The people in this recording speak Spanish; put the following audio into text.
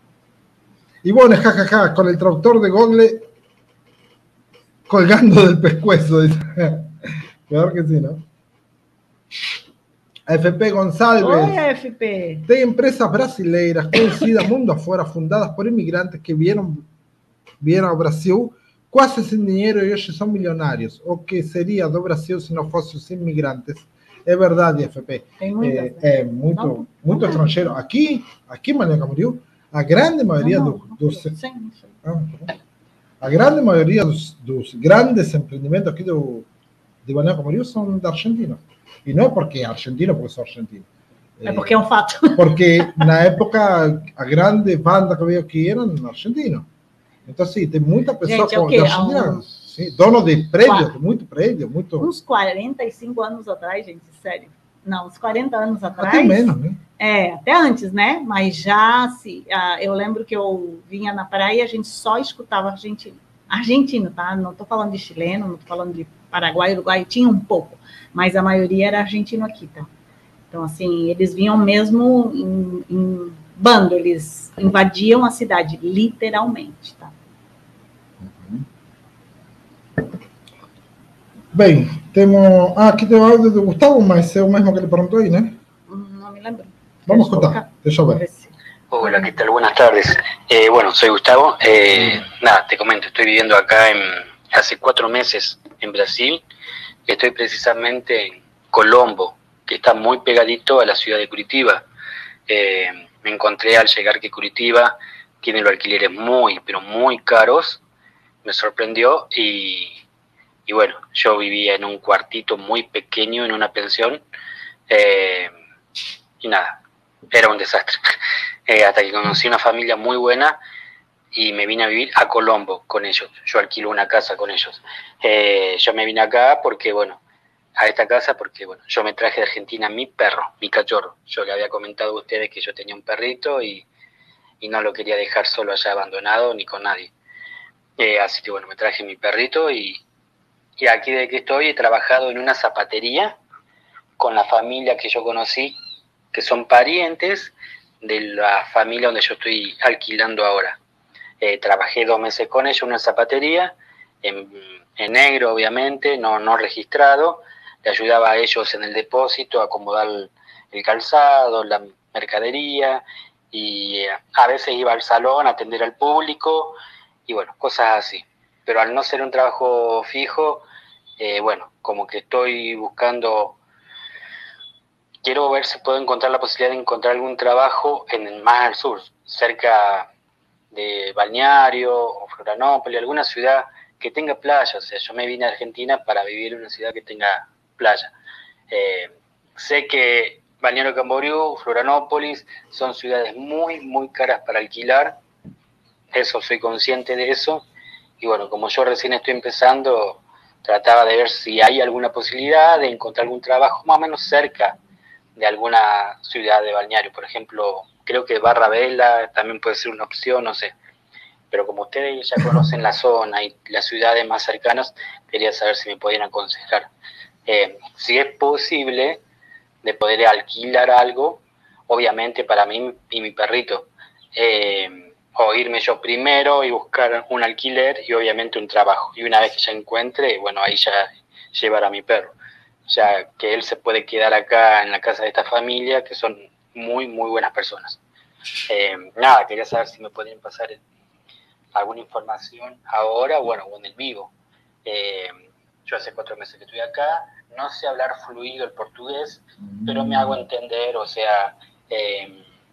Y bueno, jajaja, con el traductor de Google colgando del pescuezo. Claro que sí, ¿no? AFP González. Oi, AFP. Tem empresas brasileiras conhecidas mundo afora, fundadas por imigrantes que vieram, vieram ao Brasil quase sem dinheiro e hoje são milionários. O que seria do Brasil se não fossem os imigrantes? É verdade, FP. Muitas, É, né? é muito, Não, muito não. estrangeiro. Aqui, aqui em Maria Camboriú, a grande maioria Não, do- não, dos, Sim, sei. ah, bom. a grande maioria dos, dos grandes empreendimentos aqui do, de Balneário Camboriú são da Argentina. E não porque é argentino, porque sou argentino. É porque é um fato. Porque na época a grande banda que veio aqui eram argentinos. Então, sim, tem muita pessoa Gente, é o com, quê? de Argentina, Há uns- sim, dono de prédio, Quatro. muito prédio, muito. Uns 45 anos atrás, gente, sério. Não, uns 40 anos atrás. Até menos, né? É, até antes, né? Mas já se. ah, eu lembro que eu vinha na praia e a gente só escutava argentino. Argentino, tá? Não estou falando de chileno, não estou falando de Paraguai, Uruguai, tinha um pouco, mas a maioria era argentino aqui, tá? Então, assim, eles vinham mesmo em, em bando, eles invadiam a cidade, literalmente, tá? Bem, temos. Ah, aqui tem o áudio do Gustavo, mas é o mesmo que ele perguntou aí, né? Não me lembro. Vamos escutar. Deixa eu ver. Hola, ¿qué tal? Buenas tardes. Eh, bueno, soy Gustavo. Eh, nada, te comento, estoy viviendo acá en, hace cuatro meses en Brasil. Estoy precisamente en Colombo, que está muy pegadito a la ciudad de Curitiba. Eh, me encontré al llegar que Curitiba tiene los alquileres muy, pero muy caros. Me sorprendió y, y bueno, yo vivía en un cuartito muy pequeño en una pensión. Eh, y nada, era un desastre. Eh, hasta que conocí una familia muy buena y me vine a vivir a Colombo con ellos. Yo alquilo una casa con ellos. Eh, yo me vine acá porque, bueno, a esta casa porque, bueno, yo me traje de Argentina mi perro, mi cachorro. Yo le había comentado a ustedes que yo tenía un perrito y, y no lo quería dejar solo allá abandonado ni con nadie. Así que, bueno, me traje mi perrito y, y aquí de que estoy he trabajado en una zapatería con la familia que yo conocí, que son parientes de la familia donde yo estoy alquilando ahora. Eh, trabajé dos meses con ellos en una zapatería, en, en negro obviamente, no, no registrado. Le ayudaba a ellos en el depósito, a acomodar el, calzado, la mercadería, y eh, a veces iba al salón a atender al público, y bueno, cosas así. Pero al no ser un trabajo fijo, eh, bueno, como que estoy buscando quiero ver si puedo encontrar la posibilidad de encontrar algún trabajo en más al sur, cerca de Balneario o Florianópolis, alguna ciudad que tenga playa. O sea, yo me vine a Argentina para vivir en una ciudad que tenga playa. Eh, sé que Balneario Camboriú, Florianópolis son ciudades muy, muy caras para alquilar. Eso, soy consciente de eso. Y bueno, como yo recién estoy empezando, trataba de ver si hay alguna posibilidad de encontrar algún trabajo más o menos cerca de alguna ciudad de balneario. Por ejemplo, creo que Barra Vela también puede ser una opción, no sé. Pero como ustedes ya conocen la zona y las ciudades más cercanas, quería saber si me podían aconsejar. Eh, si es posible de poder alquilar algo, obviamente para mí y mi perrito. Eh, o irme yo primero y buscar un alquiler y obviamente un trabajo. Y una vez que ya encuentre, bueno, ahí ya llevar a mi perro ya que él se puede quedar acá en la casa de esta familia, que son muy, muy buenas personas. Eh, nada, quería saber si me podían pasar alguna información ahora, bueno, o en el vivo. Eh, yo hace cuatro meses que estoy acá, no sé hablar fluido el portugués, pero me hago entender, o sea, eh,